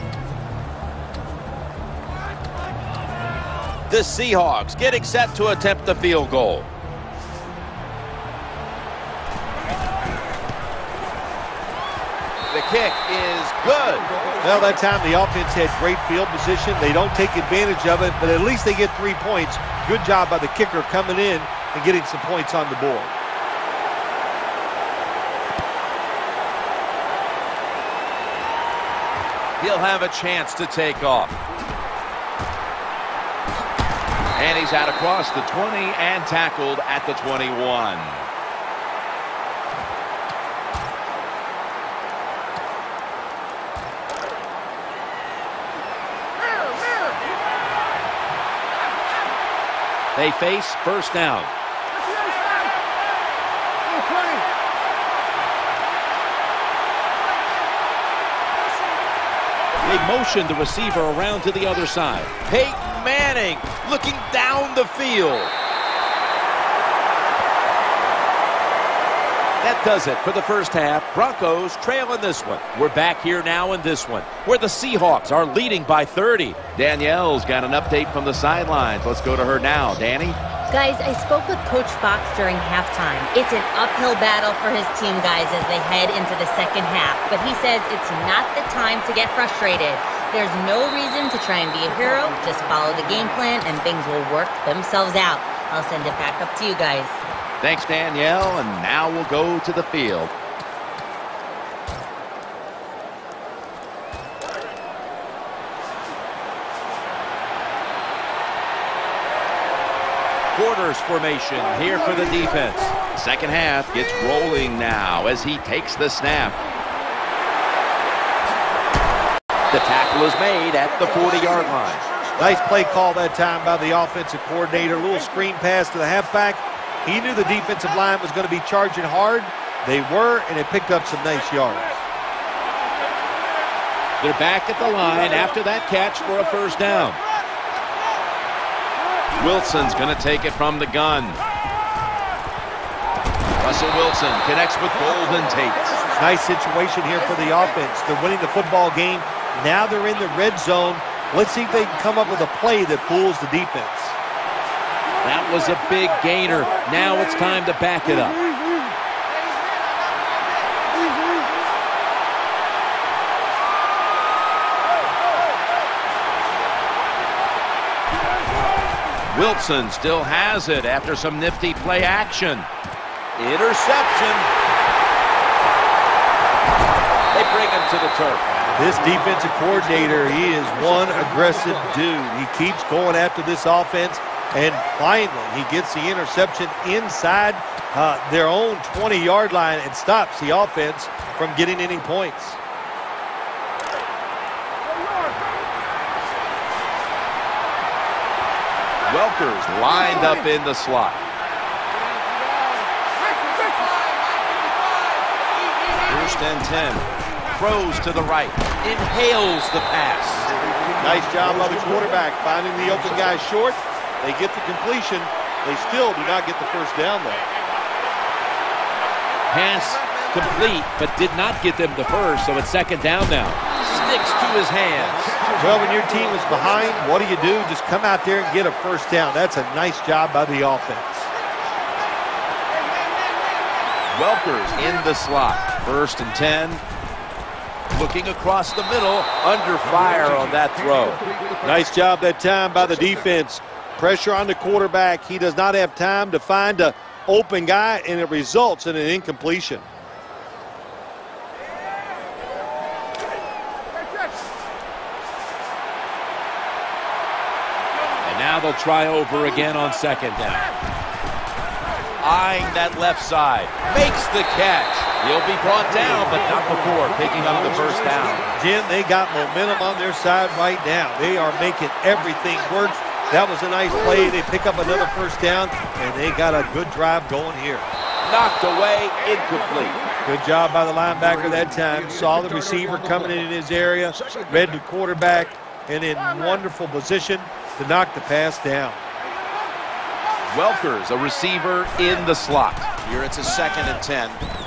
The Seahawks getting set to attempt the field goal. The kick is good. Well, that time the offense had great field position. They don't take advantage of it, but at least they get three points. Good job by the kicker coming in and getting some points on the board. He'll have a chance to take off. And he's out across the 20 and tackled at the 21. They face first down. They motion the receiver around to the other side. Peyton Manning looking down the field. That does it for the first half. Broncos trail in this one. We're back here now in this one, where the Seahawks are leading by 30. Danielle's got an update from the sidelines. Let's go to her now. Danny? Guys, I spoke with Coach Fox during halftime. It's an uphill battle for his team, guys, as they head into the second half. But he says it's not the time to get frustrated. There's no reason to try and be a hero. Just follow the game plan and things will work themselves out. I'll send it back up to you guys. Thanks, Danielle. And now we'll go to the field. Quarters formation here for the defense. Second half gets rolling now as he takes the snap. The tackle is made at the 40-yard line. Nice play call that time by the offensive coordinator. A little screen pass to the halfback. He knew the defensive line was going to be charging hard. They were, and it picked up some nice yards. They're back at the line after that catch for a first down. Wilson's going to take it from the gun. Russell Wilson connects with Golden Tate. Nice situation here for the offense. They're winning the football game. Now they're in the red zone. Let's see if they can come up with a play that fools the defense. That was a big gainer. Now it's time to back it up. Wilson still has it after some nifty play action. Interception. They bring him to the turf. This defensive coordinator, he is one aggressive dude. He keeps going after this offense, and finally he gets the interception inside uh, their own 20-yard line and stops the offense from getting any points. Welkers lined up in the slot. First and 10. Throws to the right. Inhales the pass. Nice job by the quarterback finding the open guy short. They get the completion. They still do not get the first down though. Pass complete, but did not get them the first, so it's second down now. Sticks to his hands. Well, when your team is behind, what do you do? Just come out there and get a first down. That's a nice job by the offense. Welkers in the slot. First and 10. Looking across the middle, under fire on that throw. Nice job that time by the defense. Pressure on the quarterback. He does not have time to find a open guy, and it results in an incompletion. And now they'll try over again on second down. Eyeing that left side. Makes the catch. He'll be brought down, but not before picking up the first down. Jim, they got momentum on their side right now. They are making everything work. That was a nice play. They pick up another first down, and they got a good drive going here. Knocked away, incomplete. Good job by the linebacker that time. Saw the receiver coming in in his area, read the quarterback, and in wonderful position to knock the pass down. Welkers, a receiver in the slot. Here it's a second and 10.